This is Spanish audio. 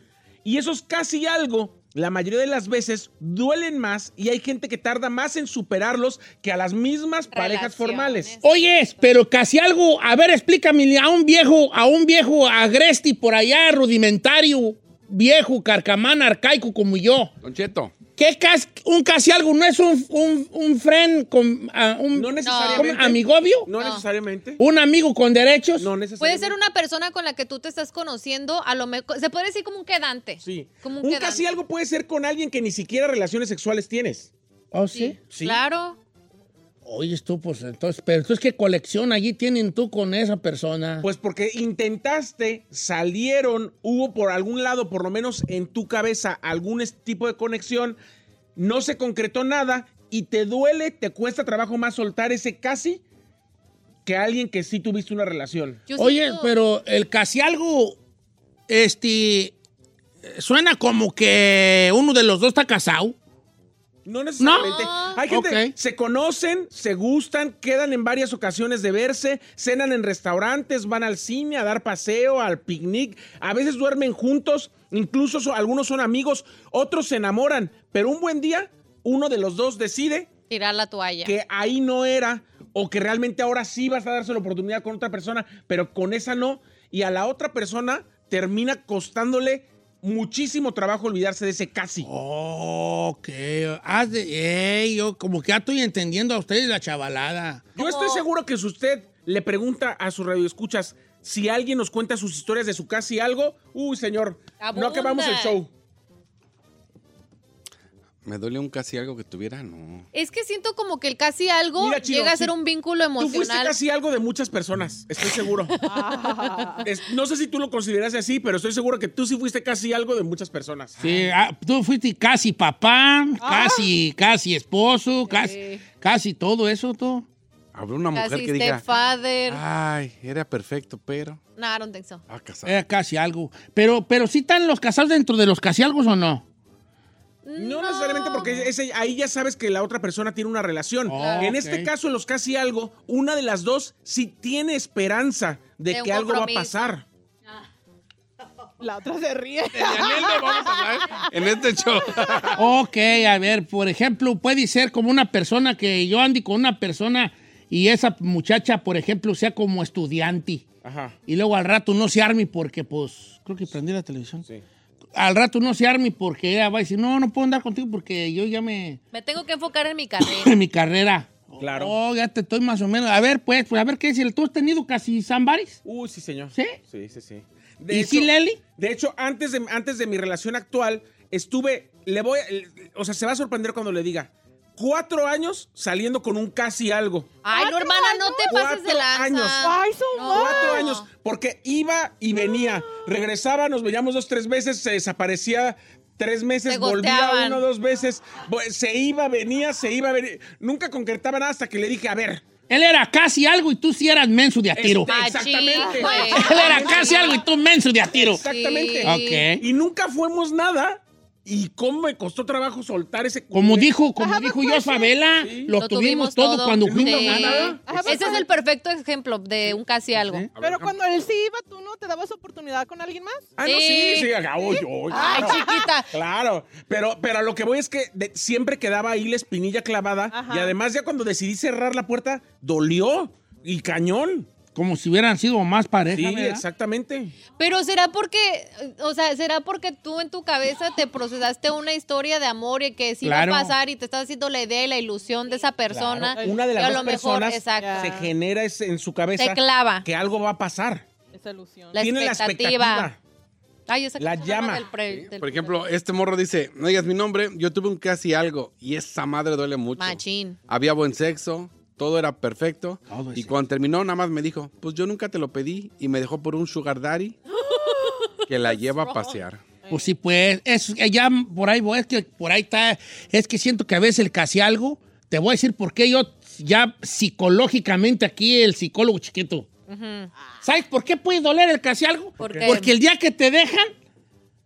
Y esos casi algo, la mayoría de las veces, duelen más y hay gente que tarda más en superarlos que a las mismas parejas Relaciones. formales. Oye, pero casi algo, a ver, explícame a un viejo, a un viejo agresti por allá, rudimentario, viejo, carcamán, arcaico como yo. Don Cheto. ¿Qué cas- un casi algo? ¿No es un, un, un friend con ah, un No necesariamente. No, No. necesariamente. ¿Un amigo con derechos? No Puede necesariamente. ser una persona con la que tú te estás conociendo, a lo mejor, se puede decir como un quedante. Sí. Como un, Un quedante. casi algo puede ser con alguien que ni siquiera relaciones sexuales tienes. ¿Oh, sí? Sí. Claro. Oye, tú, pues entonces, pero entonces, ¿qué colección allí tienen tú con esa persona? Pues porque intentaste, salieron, hubo por algún lado, por lo menos en tu cabeza, algún tipo de conexión, no se concretó nada y te duele, te cuesta trabajo más soltar ese casi que alguien que sí tuviste una relación. Yo Oye, siento- pero el casi algo, este, suena como que uno de los dos está casado. No necesariamente. No. Hay gente, Ok. se conocen, se gustan, quedan en varias ocasiones de verse, cenan en restaurantes, van al cine, a dar paseo, al picnic, a veces duermen juntos, incluso so- algunos son amigos, otros se enamoran, pero un buen día uno de los dos decide Tirar la toalla. que ahí no era o que realmente ahora sí vas a darse la oportunidad con otra persona, pero con esa no, y a la otra persona termina costándole muchísimo trabajo olvidarse de ese casi. Ok. Haz de, ey, yo como que ya estoy entendiendo a ustedes la chavalada. Yo estoy seguro que si usted le pregunta a sus radioescuchas si alguien nos cuenta sus historias de su casi algo, uy, señor, no acabamos el show. ¿Me duele un casi algo que tuviera? No. Es que siento como que el casi algo Mira, llega a ser sí. un vínculo Tú fuiste emocional. casi algo de muchas personas, estoy seguro. Es- no sé si tú lo consideras así, pero estoy seguro que tú sí fuiste casi algo de muchas personas. Sí, ah, tú fuiste casi papá, casi, casi esposo, casi, casi todo eso, tú. Habrá una mujer que diga, stepfather. ay, era perfecto, pero... No, I don't think so. Ah, casado. Era casi algo. Pero, pero sí están los casados dentro de los casi algo o no? No, necesariamente porque ese- ahí ya sabes que la otra persona tiene una relación. Oh, en este caso, en los casi algo, una de las dos sí tiene esperanza de, que algo va a pasar. La otra se ríe. De Daniel le vamos a hablar en este show. Ok, a ver, por ejemplo, puede ser como una persona que yo ande con una persona y esa muchacha, por ejemplo, sea como estudiante. Ajá. Y luego al rato no se arme porque, pues, creo que prendí la televisión. Sí. Al rato no se arme porque ella va a decir, no, no puedo andar contigo porque yo ya me... Me tengo que enfocar en mi carrera. en mi carrera. Claro. Oh, ya te estoy más o menos. A ver, pues, pues a ver qué decir. ¿Tú has tenido casi sambaris? Uy, sí, señor. ¿Sí? Sí, sí, sí. ¿Y sí, Leli? De hecho, antes de, antes de mi relación actual, estuve, le voy, a- o sea, se va a sorprender cuando le diga, cuatro años saliendo con un casi algo. Ay, no, hermana, no te pases de Cuatro lanza. años. Ay, so No. Cuatro años, porque iba y venía, regresaba, nos veíamos dos, tres veces, se desaparecía tres meses, Se volvía uno, dos veces, se iba, venía, se iba, venía. Nunca concretaba nada hasta que le dije, a ver, Él era casi algo y tú sí eras menso de a tiro. Este, exactamente. Él era casi algo y tú menso de a tiro. Exactamente. Ok. Y nunca fuimos nada. Y cómo me costó trabajo soltar ese... Como dijo, como dijo yo, Sí. lo, tuvimos todo, cuando fuimos Sí. a nada. Ajá, Ese es el perfecto ejemplo de un casi algo. Sí. Pero cuando él sí iba, ¿tú no te dabas oportunidad con alguien más? Ah, no, sí, Sí. uy, uy, Ay, claro. chiquita. Claro, pero, pero a lo que voy es que de- siempre quedaba ahí la espinilla clavada Ajá. y además ya cuando decidí cerrar la puerta, dolió y cañón. Como si hubieran sido más pareja, Sí, ¿verdad? exactamente. Pero será porque, o sea, será porque tú en tu cabeza te procesaste una historia de amor y que sí Claro. va a pasar y te estás haciendo la idea y la ilusión de esa persona. Claro, Una de las lo dos mejor, personas exacto. se genera en su cabeza Te clava. que algo va a pasar. Esa ilusión. La Tiene la expectativa. expectativa. Ay, esa La llama llama. del pre- del Por ejemplo, este morro dice, no digas mi nombre, yo tuve un casi algo y esa madre duele mucho. Machín. Había buen sexo, todo era perfecto. Todo y cuando terminó, nada más me dijo, pues yo nunca te lo pedí y me dejó por un sugar daddy que la lleva a pasear. Pues sí, pues, es, ya por ahí voy, es que por ahí está, es que siento que a veces el casi algo, te voy a decir por qué yo ya psicológicamente aquí el psicólogo chiquito. ¿Sabes por qué puede doler el casi algo? ¿Por qué? Porque el día que te dejan,